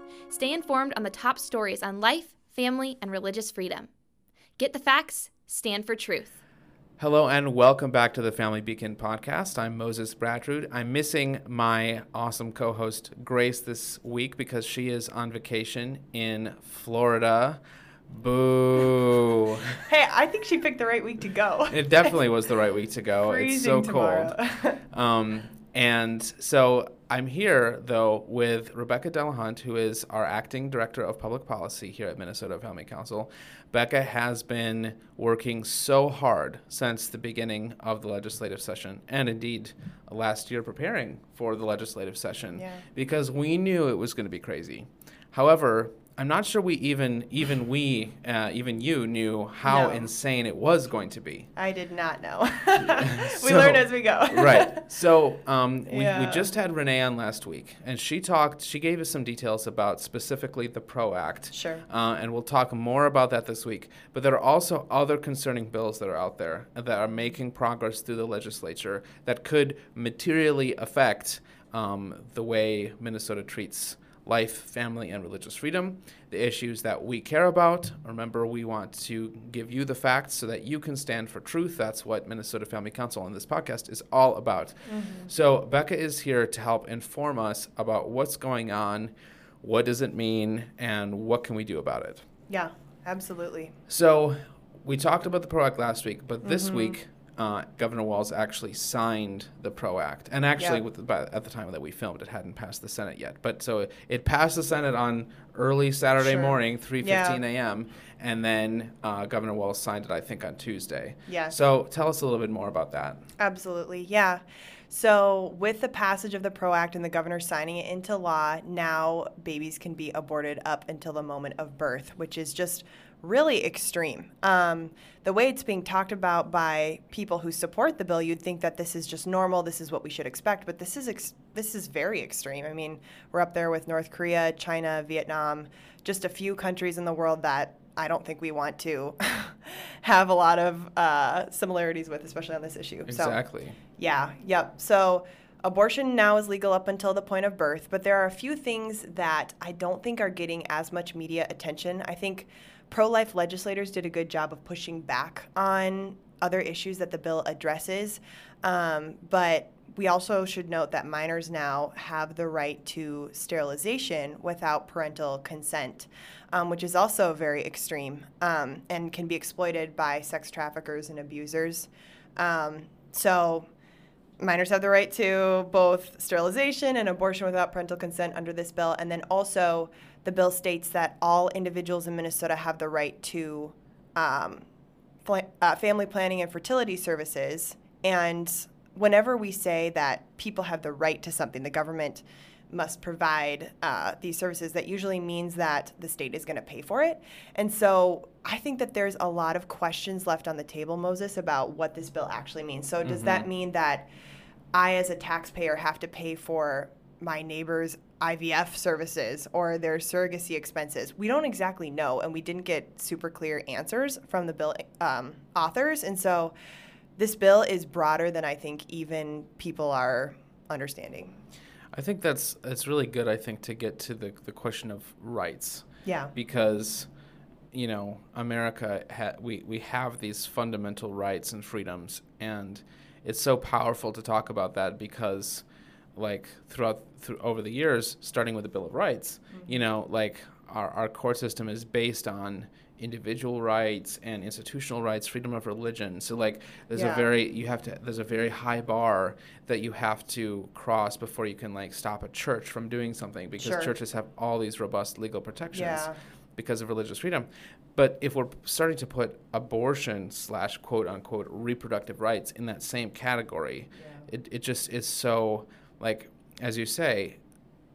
Stay informed on the top stories on life, family, and religious freedom. Get the facts, stand for truth. Hello and welcome back to the Family Beacon podcast. I'm Moses Bratrud. I'm missing my awesome co host Grace this week because she is on vacation in Florida. Boo. Hey, I think she picked the right week to go. It definitely was the right week to go. it's so tomorrow. cold. Um, and so I'm here, though, with Rebecca Delahunt, who is our acting director of public policy here at Minnesota Family Council. Becca has been working so hard since the beginning of the legislative session, and indeed last year preparing for the legislative session, Yeah. because we knew it was going to be crazy. However, I'm not sure we even even we uh, even you knew how No. insane it was going to be. I did not know. we So- learn as we go. right. So um, we, we just had Renee on last week, and she talked. She gave us some details about specifically the PRO Act. Sure. Uh, and we'll talk more about that this week. But there are also other concerning bills that are out there that are making progress through the legislature that could materially affect um, the way Minnesota treats life, family, and religious freedom, the issues that we care about. Remember, we want to give you the facts so that you can stand for truth. That's what Minnesota Family Council and this podcast is all about. So, Becca is here to help inform us about what's going on, what does it mean, and what can we do about it. Yeah, absolutely. So, we talked about the PRO Act last week, but this Mm-hmm. week, uh, Governor Walz actually signed the PRO Act, and actually, Yeah. with the, by, at the time that we filmed, it hadn't passed the Senate yet. But so it, it passed the Senate on early Saturday Sure. morning, 3.15 Yeah. a.m., and then uh, Governor Walz signed it, I think, on Tuesday. Yes. So tell us a little bit more about that. Absolutely. Yeah. So, with the passage of the PRO Act and the governor signing it into law, now babies can be aborted up until the moment of birth, which is just really extreme. Um, the way it's being talked about by people who support the bill, you'd think that this is just normal, this is what we should expect, but this is ex- this is very extreme. I mean, we're up there with North Korea, China, Vietnam, just a few countries in the world that I don't think we want to have a lot of uh, similarities with, especially on this issue. So, Exactly. yeah, yep. So abortion now is legal up until the point of birth, but there are a few things that I don't think are getting as much media attention. I think pro life legislators did a good job of pushing back on other issues that the bill addresses. Um, but we also should note that minors now have the right to sterilization without parental consent, um, which is also very extreme um, and can be exploited by sex traffickers and abusers. Um, so, minors have the right to both sterilization and abortion without parental consent under this bill. And then also, the bill states that all individuals in Minnesota have the right to um, fla- uh, family planning and fertility services. And whenever we say that people have the right to something, the government must provide uh, these services, that usually means that the state is going to pay for it. And so I think that there's a lot of questions left on the table, Moses, about what this bill actually means. So does that mean that I, as a taxpayer, have to pay for my neighbor's IVF services or their surrogacy expenses? We don't exactly know, and we didn't get super clear answers from the bill um, authors. And so this bill is broader than I think even people are understanding. I think that's it's really good. I think to get to the the question of rights. Yeah. because you know America ha- we we have these fundamental rights and freedoms and it's so powerful to talk about that because like throughout through over the years starting with the bill of rights you mm-hmm. know like our, our court system is based on individual rights and institutional rights freedom of religion so like there's a very you have to there's a very high bar that you have to cross before you can like stop a church from doing something because Sure. churches have all these robust legal protections Yeah. because of religious freedom. But if we're starting to put abortion slash quote unquote reproductive rights in that same category, it, it just is so like as you say,